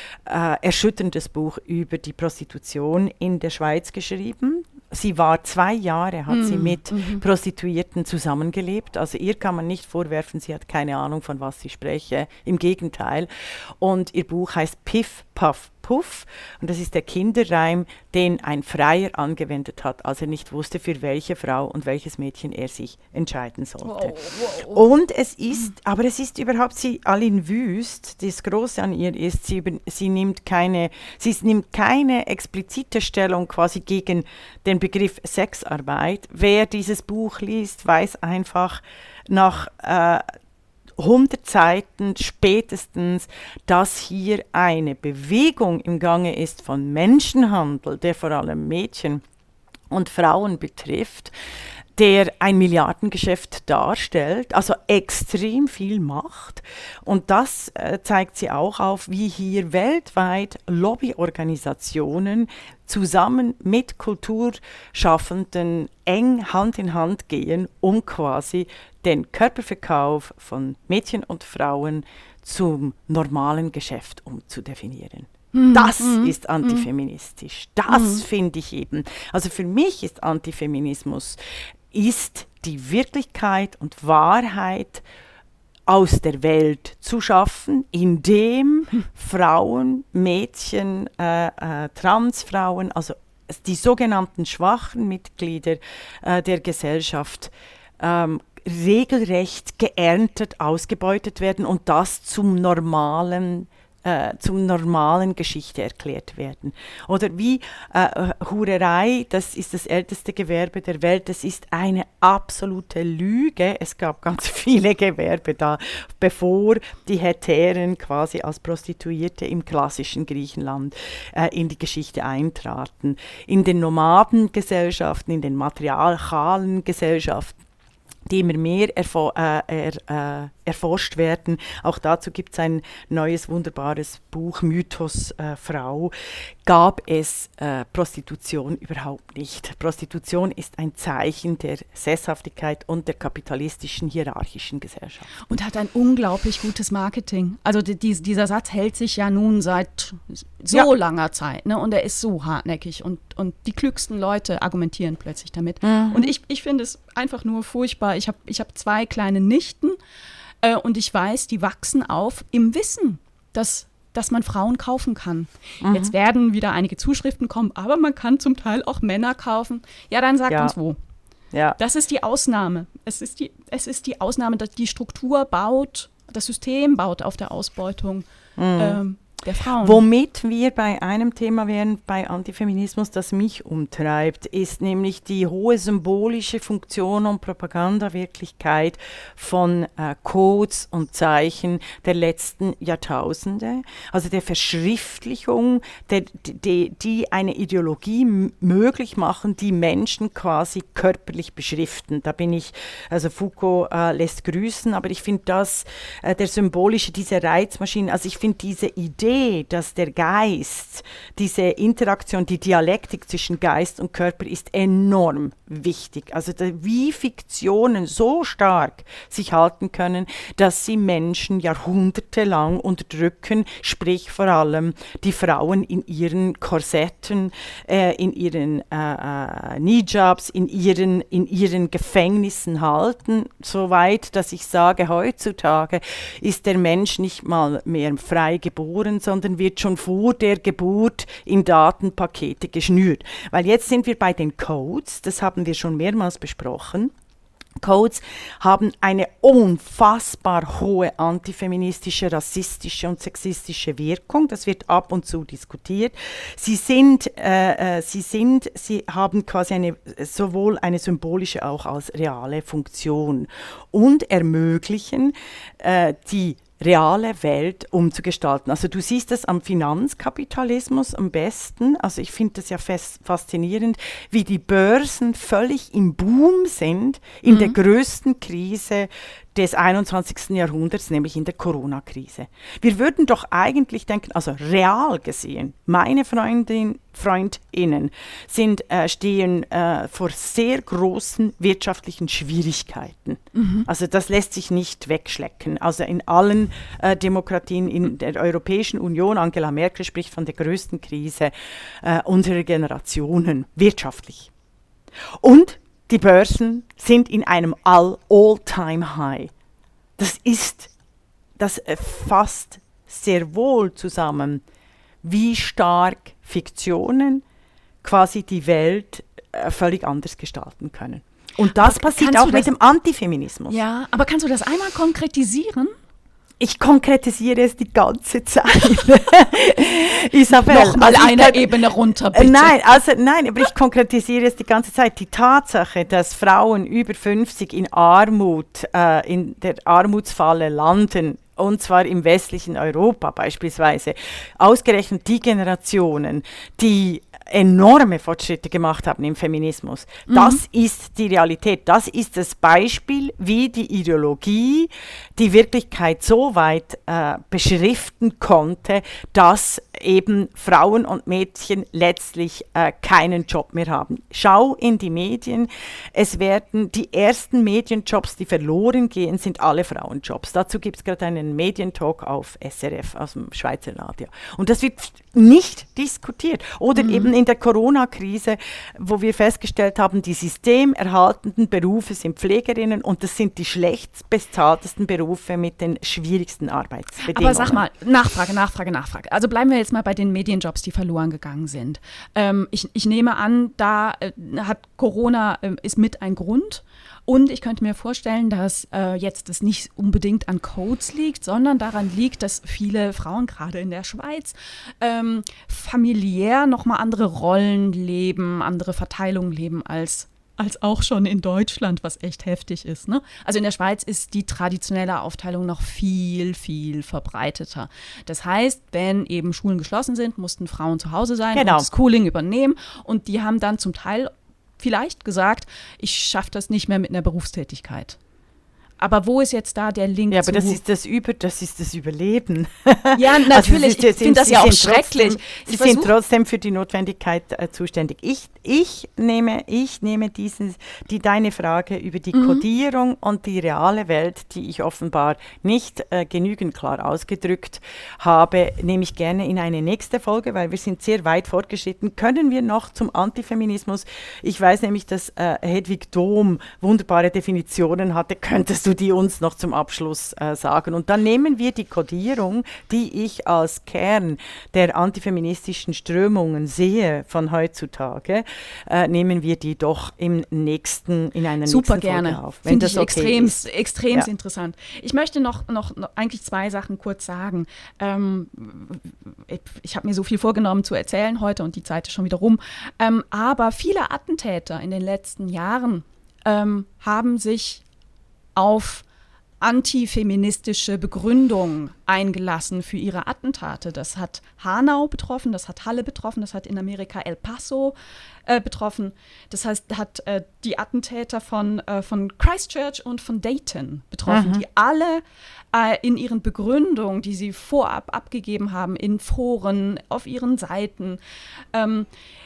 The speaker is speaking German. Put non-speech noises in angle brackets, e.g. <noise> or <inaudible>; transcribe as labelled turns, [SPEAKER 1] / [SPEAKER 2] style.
[SPEAKER 1] äh, erschütterndes Buch über die Prostitution in der Schweiz geschrieben sie war zwei Jahre, hat mhm. sie mit mhm. Prostituierten zusammengelebt. Also ihr kann man nicht vorwerfen, sie hat keine Ahnung, von was sie spreche. Im Gegenteil. Und ihr Buch heißt Piff, Puff, Puff. Und das ist der Kinderreim, den ein Freier angewendet hat, als er nicht wusste, für welche Frau und welches Mädchen er sich entscheiden sollte. Wow, wow. Und es ist, aber es ist überhaupt sie Aline Wüst, das Große an ihr ist, sie, sie nimmt keine, sie nimmt keine explizite Stellung quasi gegen den Begriff Sexarbeit. Wer dieses Buch liest, weiß einfach nach äh, 100 Seiten spätestens, dass hier eine Bewegung im Gange ist von Menschenhandel, der vor allem Mädchen und Frauen betrifft, der ein Milliardengeschäft darstellt, also extrem viel Macht. Und das äh, zeigt sie auch auf, wie hier weltweit Lobbyorganisationen zusammen mit Kulturschaffenden eng Hand in Hand gehen, um quasi den Körperverkauf von Mädchen und Frauen zum normalen Geschäft umzudefinieren. Mhm. Das mhm. ist antifeministisch. Das mhm. finde ich eben. Also für mich ist Antifeminismus ist die Wirklichkeit und Wahrheit aus der Welt zu schaffen, indem <laughs> Frauen, Mädchen, äh, äh, Transfrauen, also die sogenannten schwachen Mitglieder äh, der Gesellschaft ähm, regelrecht geerntet, ausgebeutet werden und das zum normalen äh, zum normalen Geschichte erklärt werden. Oder wie äh, Hurerei, das ist das älteste Gewerbe der Welt, das ist eine absolute Lüge. Es gab ganz <laughs> viele Gewerbe da, bevor die Hetären quasi als Prostituierte im klassischen Griechenland äh, in die Geschichte eintraten. In den Nomadengesellschaften, in den matriarchalen Gesellschaften die immer mehr äh, er, äh, erforscht werden. Auch dazu gibt es ein neues wunderbares Buch, Mythos äh, Frau. Gab es äh, Prostitution überhaupt nicht. Prostitution ist ein Zeichen der Sesshaftigkeit und der kapitalistischen hierarchischen Gesellschaft.
[SPEAKER 2] Und hat ein unglaublich gutes Marketing. Also die, dieser Satz hält sich ja nun seit so ja. langer Zeit ne? und er ist so hartnäckig und, und die klügsten Leute argumentieren plötzlich damit. Mhm. Und ich, ich finde es einfach nur furchtbar. Ich habe ich hab zwei kleine Nichten äh, und ich weiß, die wachsen auf im Wissen, dass dass man Frauen kaufen kann. Mhm. Jetzt werden wieder einige Zuschriften kommen, aber man kann zum Teil auch Männer kaufen. Ja, dann sagt ja. uns wo. Ja. Das ist die Ausnahme. Es ist die, es ist die Ausnahme, dass die Struktur baut, das System baut auf der Ausbeutung. Mhm. Ähm, der Frauen.
[SPEAKER 1] Womit wir bei einem Thema wären, bei Antifeminismus, das mich umtreibt, ist nämlich die hohe symbolische Funktion und Propagandawirklichkeit von äh, Codes und Zeichen der letzten Jahrtausende, also der Verschriftlichung, der, die, die eine Ideologie möglich machen, die Menschen quasi körperlich beschriften. Da bin ich, also Foucault äh, lässt grüßen, aber ich finde das, äh, der symbolische, diese Reizmaschinen, also ich finde diese Idee, Idee, dass der Geist, diese Interaktion, die Dialektik zwischen Geist und Körper ist enorm wichtig. Also wie Fiktionen so stark sich halten können, dass sie Menschen jahrhundertelang unterdrücken, sprich vor allem die Frauen in ihren Korsetten, äh, in ihren äh, äh, Nijabs, in ihren, in ihren Gefängnissen halten, soweit, dass ich sage, heutzutage ist der Mensch nicht mal mehr frei geboren, sondern wird schon vor der Geburt in Datenpakete geschnürt. Weil jetzt sind wir bei den Codes, das haben wir schon mehrmals besprochen. Codes haben eine unfassbar hohe antifeministische, rassistische und sexistische Wirkung. Das wird ab und zu diskutiert. Sie sind, äh, äh sie sind, sie haben quasi eine, sowohl eine symbolische auch als reale Funktion und ermöglichen äh, die reale Welt umzugestalten. Also du siehst das am Finanzkapitalismus am besten. Also ich finde das ja faszinierend, wie die Börsen völlig im Boom sind in mhm. der größten Krise des 21. Jahrhunderts, nämlich in der Corona-Krise. Wir würden doch eigentlich denken, also real gesehen, meine Freundin, Freundinnen sind, äh, stehen äh, vor sehr großen wirtschaftlichen Schwierigkeiten. Mhm. Also das lässt sich nicht wegschlecken. Also in allen äh, Demokratien in der Europäischen Union, Angela Merkel spricht von der größten Krise äh, unserer Generationen, wirtschaftlich. Und die Börsen sind in einem All-Time-High. Das ist, das fasst sehr wohl zusammen, wie stark Fiktionen quasi die Welt äh, völlig anders gestalten können. Und das aber passiert auch mit dem Antifeminismus.
[SPEAKER 2] Ja, aber kannst du das einmal konkretisieren?
[SPEAKER 1] Ich konkretisiere es die ganze Zeit. <laughs>
[SPEAKER 2] Isabel, Noch mal also eine kann, Ebene runter, bitte.
[SPEAKER 1] Nein, also nein, aber ich konkretisiere es die ganze Zeit. Die Tatsache, dass Frauen über 50 in Armut, äh, in der Armutsfalle landen, und zwar im westlichen Europa beispielsweise, ausgerechnet die Generationen, die enorme Fortschritte gemacht haben im Feminismus. Mhm. Das ist die Realität. Das ist das Beispiel, wie die Ideologie die Wirklichkeit so weit äh, beschriften konnte, dass eben Frauen und Mädchen letztlich äh, keinen Job mehr haben. Schau in die Medien. Es werden die ersten Medienjobs, die verloren gehen, sind alle Frauenjobs. Dazu gibt es gerade einen Medientalk auf SRF aus dem Schweizer Radio. Und das wird nicht diskutiert. Oder mhm. eben in der Corona-Krise, wo wir festgestellt haben, die systemerhaltenden Berufe sind Pflegerinnen und das sind die schlecht bezahltesten Berufe mit den schwierigsten Arbeitsbedingungen.
[SPEAKER 2] Aber sag mal, Nachfrage, Nachfrage, Nachfrage. Also bleiben wir jetzt mal bei den Medienjobs, die verloren gegangen sind. Ähm, ich, ich, nehme an, da äh, hat Corona äh, ist mit ein Grund. Und ich könnte mir vorstellen, dass äh, jetzt das nicht unbedingt an Codes liegt, sondern daran liegt, dass viele Frauen gerade in der Schweiz ähm, familiär nochmal andere Rollen leben, andere Verteilungen leben als als auch schon in Deutschland, was echt heftig ist. Ne? Also in der Schweiz ist die traditionelle Aufteilung noch viel, viel verbreiteter. Das heißt, wenn eben Schulen geschlossen sind, mussten Frauen zu Hause sein genau. und das Schooling übernehmen. Und die haben dann zum Teil vielleicht gesagt, ich schaffe das nicht mehr mit einer Berufstätigkeit. Aber wo ist jetzt da der Link
[SPEAKER 1] Ja, aber
[SPEAKER 2] zu?
[SPEAKER 1] das ist das Über, das ist das Überleben. <laughs>
[SPEAKER 2] ja, <laughs>
[SPEAKER 1] Also
[SPEAKER 2] natürlich.
[SPEAKER 1] sie
[SPEAKER 2] ich finde das ja auch schrecklich.
[SPEAKER 1] Trotzdem, sie sind trotzdem für die Notwendigkeit äh, zuständig. Ich, ich nehme, ich nehme dieses, die deine Frage über die
[SPEAKER 2] Mhm.
[SPEAKER 1] Kodierung und die reale Welt, die ich offenbar nicht äh, genügend klar ausgedrückt habe, nehme ich gerne in eine nächste Folge, weil wir sind sehr weit fortgeschritten. Können wir noch zum Antifeminismus? Ich weiß nämlich, dass äh, Hedwig Dohm wunderbare Definitionen hatte. Könntest du die uns noch zum Abschluss äh, sagen? Und dann nehmen wir die Kodierung, die ich als Kern der antifeministischen Strömungen sehe von heutzutage, äh, nehmen wir die doch im nächsten, in einer
[SPEAKER 2] Super
[SPEAKER 1] nächsten
[SPEAKER 2] gerne.
[SPEAKER 1] Folge auf.
[SPEAKER 2] Finde ich
[SPEAKER 1] okay
[SPEAKER 2] extrem,
[SPEAKER 1] ist.
[SPEAKER 2] extrem
[SPEAKER 1] Ja.
[SPEAKER 2] interessant. Ich möchte noch, noch, noch eigentlich zwei Sachen kurz sagen. Ähm, ich ich habe mir so viel vorgenommen zu erzählen heute und die Zeit ist schon wieder rum. Ähm, aber viele Attentäter in den letzten Jahren ähm, haben sich auf antifeministische Begründungen eingelassen für ihre Attentate. Das hat Hanau betroffen, das hat Halle betroffen, das hat in Amerika El Paso äh, betroffen. Das heißt, hat äh, die Attentäter von, äh, von Christchurch und von Dayton betroffen, die alle äh, in ihren Begründungen, die sie vorab abgegeben haben, in Foren, auf ihren Seiten, ähm,